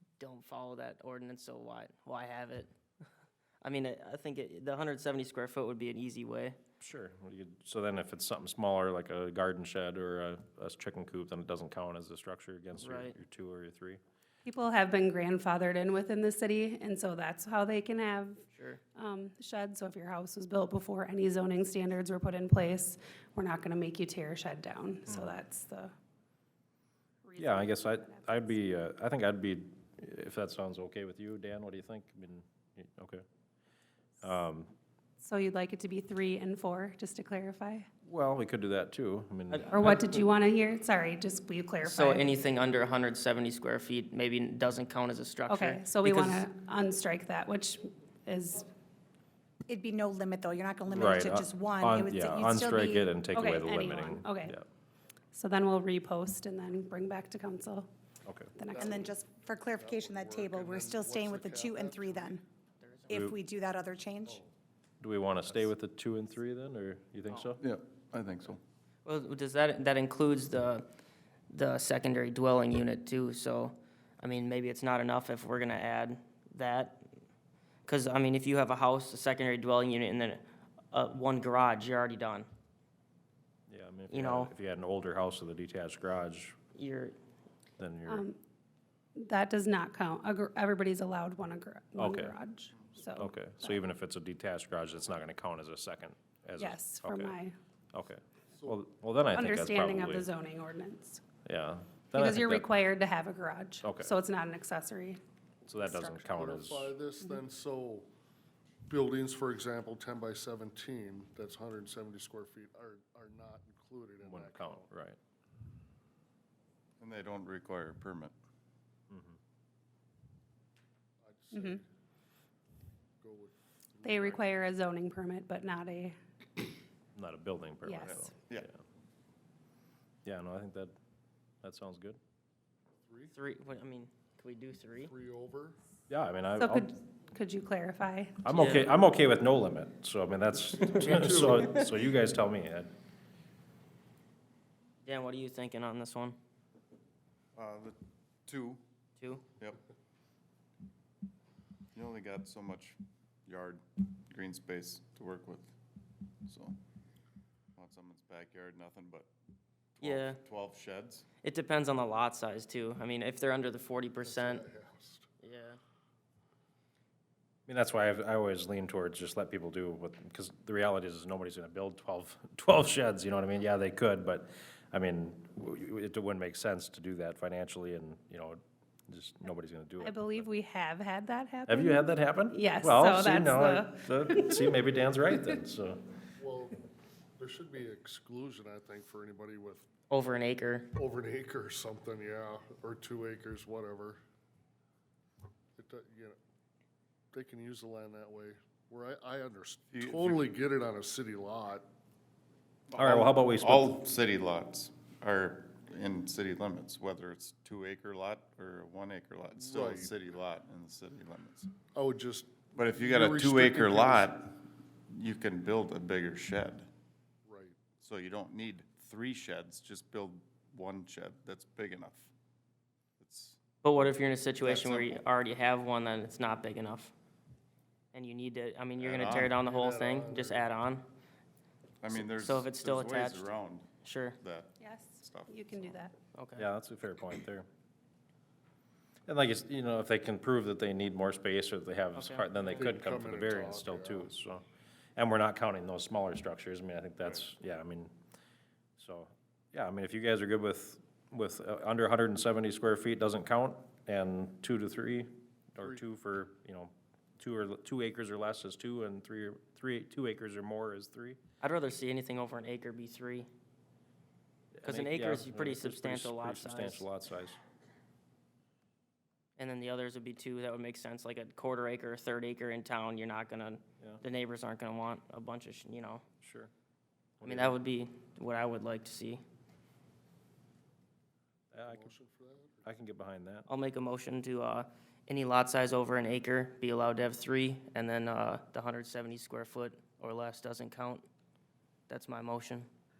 don't follow that ordinance, so why, why have it? I mean, I, I think it, the hundred seventy square foot would be an easy way. Sure. we could- So then if it's something smaller, like a garden shed or a, a chicken coop, then it doesn't count as a structure against your, Right. your two or your three? People have been grandfathered in within the city, and so that's how they can have Sure. um, sheds. So if your house was built before any zoning standards were put in place, we're not gonna make you tear a shed down. So that's the Yeah, I guess I, I'd be, uh, I think I'd be, if that sounds okay with you, Dan, what do you think? I mean, y- okay. Um, So you'd like it to be three and four, just to clarify? well, we could do that too. I mean, Or what did you want to hear? Sorry, just will you clarify? So anything under hundred seventy square feet maybe doesn't count as a structure. Okay, so we because- want to unstrike that, which is, It'd be no limit, though. You're not going to limit right. it to uh, just one. It on- would- Yeah, you'd still unstrike be- it and take away Okay, the anyone, limiting. okay. Yeah, so then we'll repost and then bring back to council okay. the next. And then just for clarification, that table, we're still staying with the two and three then? If we do that other change? Do we want to stay with the two and three then, or you Oh. think so? Yeah, I think so. Well, does that, that includes the, the secondary dwelling unit too, so, I mean, maybe it's not enough if we're gonna add that. Cause, I mean, if you have a house, a secondary dwelling unit, and then, uh, one garage, you're already done. Yeah, I mean, if You you know. had, if you had an older house with a detached garage, You're, then Um, you're, That does not count. A gar- Everybody's allowed one a gar- one Okay. garage, so, okay. So even if it's a detached garage, it's not going to count as a second, as a. yes, for okay, my Okay. Well, well, then I think that's understanding of the probably, zoning ordinance. yeah. Then I Because think you're that- required to have a garage. Okay. So it's not an accessory. So that doesn't count as, Clarify this then, so buildings, for example, ten by seventeen, that's hundred and seventy square feet, are, are not included in wouldn't that. count, right? And they don't require a permit. I'd say Go with They require a zoning permit, but not a, Not a building permit. Yes. so, Yeah. Yeah, no, I think that, that sounds good. three, what, I mean, can we do three? three over, Yeah, I mean, I, so I'll- could, could you clarify? I'm okay, I'm okay with no limit, so I mean, that's, so, so you guys tell me. I- Dan, what are you thinking on this one? Uh, the two, Two? yep. You only got so much yard, green space to work with, so. Want someone's backyard, nothing but Yeah, twelve, twelve sheds? it depends on the lot size too. I mean, if they're under the forty percent, yeah. I mean, that's why I've, I always lean towards just let people do what, because the reality is, is nobody's gonna build 12 12 sheds, you know what I mean? Yeah, they could, but, I mean, w- it wouldn't make sense to do that financially and, you know, just, nobody's gonna do I it. believe we have had that happen. Have you had that happen? Yes, Well, so see, that's now I- that- See, maybe Dan's right then, so, well, there should be exclusion, I think, for anybody with Over an acre, over an acre or something, yeah, or two acres, whatever. It, do- you know, they can use the land that way, where I, I If understand, you- totally get it on a city lot, all right, well, how about we split All city lots are in city limits, whether it's two acre lot or a one acre lot, it's still a Right. city lot in the city limits. I would just, But if you got You're a two acre restricting things. lot, you can build a bigger shed. right, So you don't need three sheds, just build one shed that's big enough. It's, But what if you're in a situation where you already have one, then it's not big enough? And you need to, I mean, you're Add gonna tear on. down the whole thing, just add on? I mean, there's, so if it's there's still ways attached- around Sure, that Yes, stuff. you can do that. okay. Yeah, that's a fair point there. And like, it's- you know, if they can prove that they need more space or if they have, s- Okay. part- then they could come come for the in and variance still talk, too, so. And we're not counting those smaller structures. I mean, I think that's, yeah, I mean, so, yeah, I mean, if you guys are good with, with uh, under hundred and seventy square feet doesn't count and two to three, or two for, you know, two or, l- two acres or less is two and three, or- three, two acres or more is three. I'd rather see anything over an acre be three. Cause an acre yeah, is a an pretty acre's substantial pretty lot size. Substantial lot size. And then the others would be two, that would make sense, like a quarter acre, a third acre in town, you're not gonna, Yeah. the neighbors aren't gonna want a bunch of, sh- you know. Sure. I mean, that would be what I would like to see. Yeah, I can, I can get behind that. I'll make a motion to, uh, any lot size over an acre be allowed to have three, and then, uh, the hundred seventy square foot or less doesn't count. That's my motion.